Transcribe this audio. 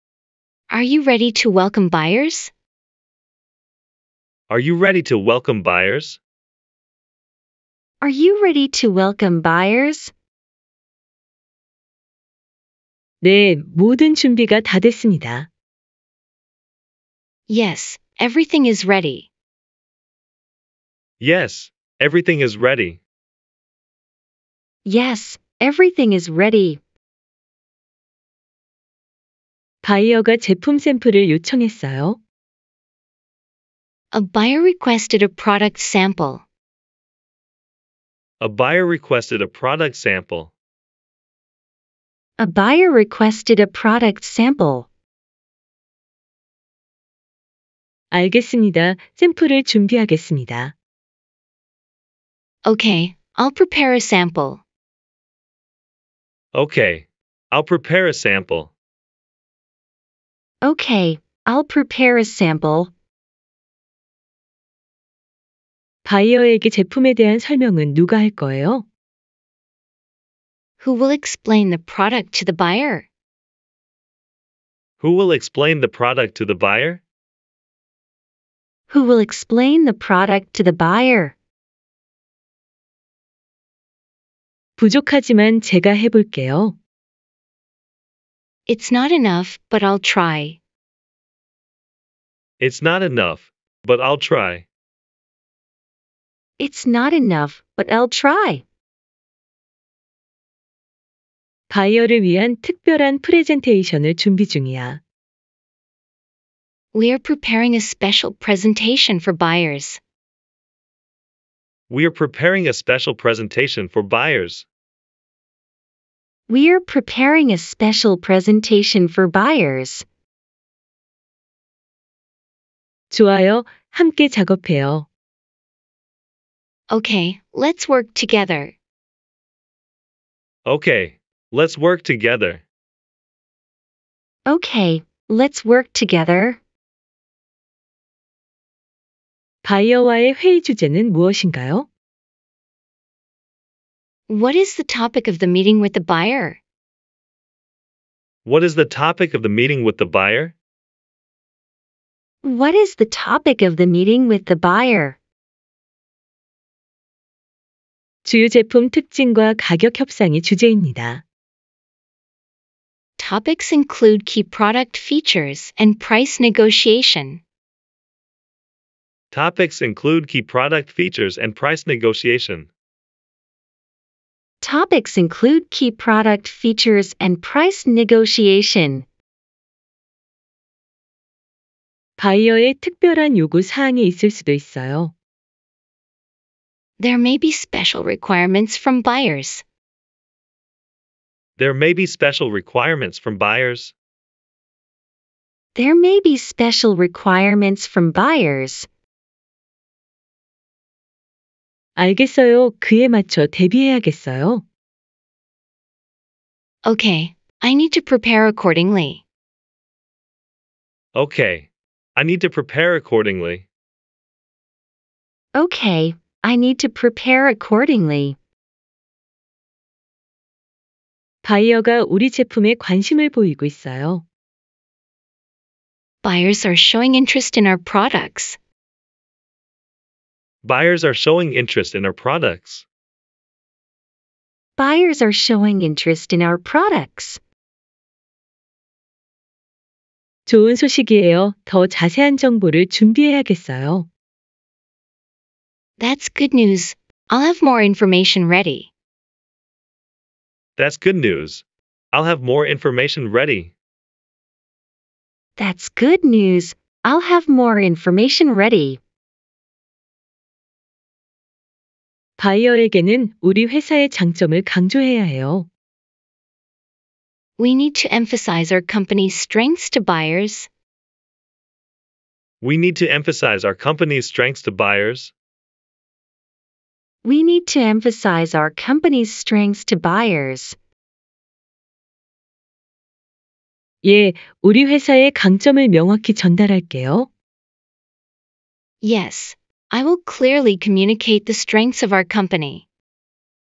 Are you ready to welcome buyers? Are you ready to welcome buyers? Are you ready to welcome buyers? 네, 모든 준비가 다 됐습니다. Yes, everything is ready. Yes, everything is ready. Yes, everything is ready. 바이어가 제품 샘플을 요청했어요. A buyer requested a product sample. A buyer requested a product sample. A buyer requested a product sample. 알겠습니다. 샘플을 준비하겠습니다. Okay, I'll prepare a sample. Okay, I'll prepare a sample. Okay, I'll prepare a sample. 바이어에게 제품에 대한 설명은 누가 할 거예요? Who will explain the product to the buyer? Who will explain the product to the buyer? Who will explain the product to the buyer? 부족하지만 제가 해볼게요. It's not enough, but I'll try. It's not enough, but I'll try. It's not enough, but I'll try. 바이어를 위한 특별한 프레젠테이션을 준비 중이야. We are preparing a special presentation for buyers. We are preparing a special presentation for buyers. We're preparing a special presentation for buyers. 좋아요. 함께 작업해요. Okay, let's work together. Okay, let's work together. Okay, let's work together. 바이어와의 회의 주제는 무엇인가요? What is the topic of the meeting with the buyer? What is the topic of the meeting with the buyer? What is the topic of the meeting with the buyer? 주요 제품 특징과 가격 협상이 주제입니다. Topics include key product features and price negotiation. Topics include key product features and price negotiation. Topics include key product features and price negotiation. 바이어의 특별한 요구 사항이 있을 수도 있어요. There may be special requirements from buyers. There may be special requirements from buyers. There may be special requirements from buyers. 알겠어요. 그에 맞춰 대비해야겠어요. Okay, I need to prepare accordingly. Okay, I need to prepare accordingly. Okay, I need to prepare accordingly. 바이어가 우리 제품에 관심을 보이고 있어요. Buyers are showing interest in our products. Buyers are showing interest in our products. Buyers are showing interest in our products. 좋은 소식이에요. 더 자세한 정보를 준비해야겠어요. That's good news. I'll have more information ready. That's good news. I'll have more information ready. That's good news. I'll have more information ready. 바이어에게는 우리 회사의 장점을 강조해야 해요. We need to emphasize our company's strengths to buyers. We need to emphasize our company's strengths to buyers. We need to emphasize our company's strengths to buyers. 예, 우리 회사의 강점을 명확히 전달할게요. Yes, I will clearly communicate the strengths of our company.